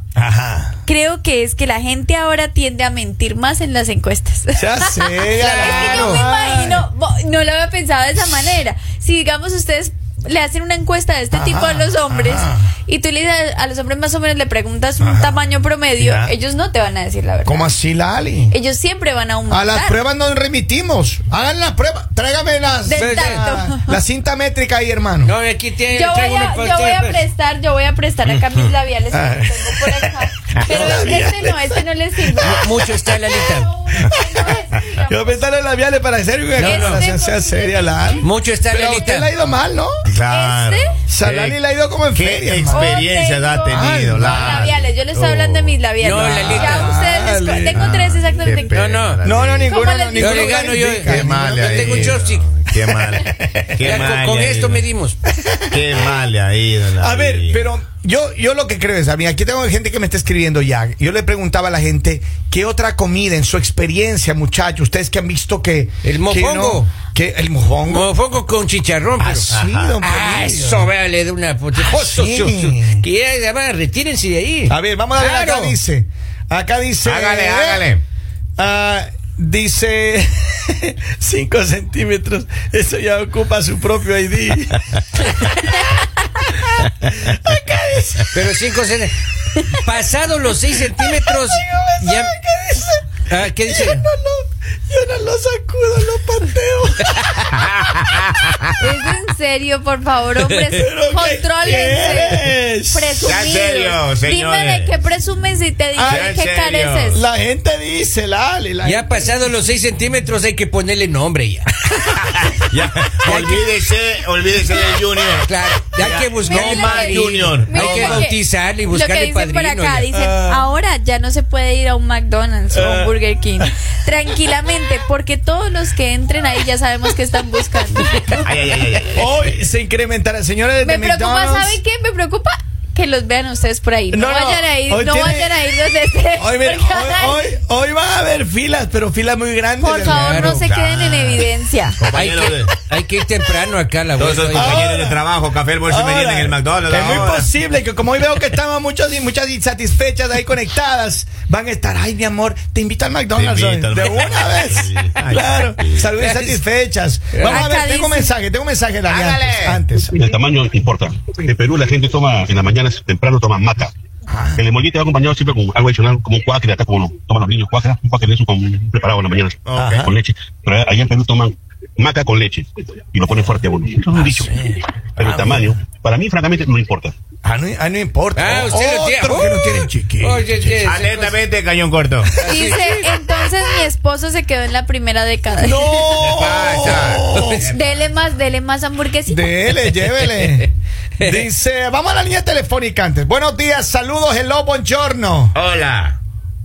Ajá. creo que es que la gente ahora tiende a mentir más en las encuestas. Ya sé, Es que yo me imagino, bo- no lo había pensado de esa manera. Si digamos ustedes le hacen una encuesta de este Ajá, tipo a los hombres ajá. y tú le dices a los hombres más o menos le preguntas un Ajá. tamaño promedio, Ya. ellos no te van a decir la verdad. ¿Cómo así, Lali? Ellos siempre van a aumentar. A las pruebas nos remitimos. Hagan la prueba. Tráigame las, Del la- tacto. la cinta métrica ahí, hermano. No, aquí tiene. Yo voy, traigo una a, yo voy postura, a pues. prestar, yo voy a prestar acá mis labiales que Ah. tengo por acá. Pero Labiales. este no, este no le sirve. este Mu- Mucho está Lalita. Yo me sale labiales para hacer una No, no. conversación sea seria, Lali. Mucho está Pero a usted le ha Lalita. ido mal, ¿no? Claro. ¿Este? Salali le ha ido como en feria. ¿Qué hermano. experiencia Oh, ha tengo- tenido? Ay, Lali? labiales, yo les estoy hablando de mis labiales. No, Lalita. Ya ustedes, les Dale. co- tengo tres exactamente. Qué No, pena, no. Lali. No, no, ninguno. les no, digo? Yo ninguno le gano, yo- califica. Qué mal le Yo ha tengo un ido. chopstick. Qué mal. Qué Ya, con- mal. con le ha esto ido. medimos. Qué mal le ha ido. Lali. A ver, pero yo, yo lo que creo es, a mí, aquí tengo gente que me está escribiendo ya. Yo le preguntaba a la gente, ¿qué otra comida en su experiencia, muchachos? Ustedes que han visto que... El que mofongo. no- Que, el mofongo. Mofongo con chicharrón, pero. Así, don Ah, Polillo. eso, vea, le da una puta. Ah, sí. Que ya, ya va, retírense de ahí. A ver, vamos a ver Claro. acá dice. Acá dice. eh, Hágale, hágale. Ah, dice 5 centímetros. Eso ya ocupa su propio ID. acá dice. Pero 5 centímetros. Pasado los 6 centímetros. Dígame, ¿sabe ya- qué dice? Ah, ¿Qué dice? Yo no, lo, yo no lo sacudo, lo pateo. Es en serio, por favor, hombres. ¿Pero qué Contrólense. quieres? Presumidos. Ya en serio, Dime de señores. qué presumes y te digo Ah, de en qué serio. careces. La gente dice, Lali. La Ya pasado los 6 centímetros hay que ponerle nombre ya. Ya, olvídese, olvídese del Junior. Claro, ya hay que buscarle Miren No lo más Ah. que- padrino. Junior. miren Hay lo que bautizarle y Lo que buscarle dicen por padrino. acá, ya. dicen, ahora ya no se puede ir a un McDonald's o Ah. un Burger King tranquilamente, porque todos los que entren ahí ya sabemos que están buscando. Ay, ay, ay, ay, ay. Hoy se incrementará, señores de Me preocupa, McDonald's. ¿saben qué? Me preocupa que los vean ustedes por ahí. No, No, no, vayan a ir, hoy no tiene- vayan a ir donde estén. Hoy, mira, porque van a- hoy, hoy, hoy va a haber filas, pero filas muy grandes. Por favor, no Claro, se queden en evidencia. Hay Compañeros que, de. hay que ir temprano acá a la Todos esos vuelta. oiga. compañeros de trabajo, café, el bolso y Ahora, merienda en el McDonald's. que es muy ahora. posible que como hoy veo que estaban muchos y muchas insatisfechas ahí conectadas, van a estar, ay mi amor, te invito al McDonald's Te hoy". invito al de McDonald's. una vez. Sí. Ay, Ah, claro, sí. saludos insatisfechas. Vamos a Acá ver, tengo un dice- mensaje, tengo un mensaje Dani, Hágale. antes, antes. El tamaño importa. En Perú la gente toma, en las mañanas temprano toma maca. El emolite va acompañado siempre con algo adicional, como un cuacre, acá como lo toman los niños cuacra, un cuacre de eso con, preparado en la mañana Ajá. con leche. Pero allá en Perú toman maca con leche y lo ponen fuerte a uno. Eso es un dicho. Pero el tamaño, para mí francamente no importa. Ah, no, ah, no importa. Ah, usted lo tiene. Otro que no Uh, tienen chiquito. oye, oye, Atentamente, cañón corto. Dice, entonces mi esposo se quedó en la primera década. No. Dele más, dele más hamburguesita. Dele, llévele. Dice, vamos a la línea telefónica antes. Buenos días, saludos, hello, buongiorno. Hola.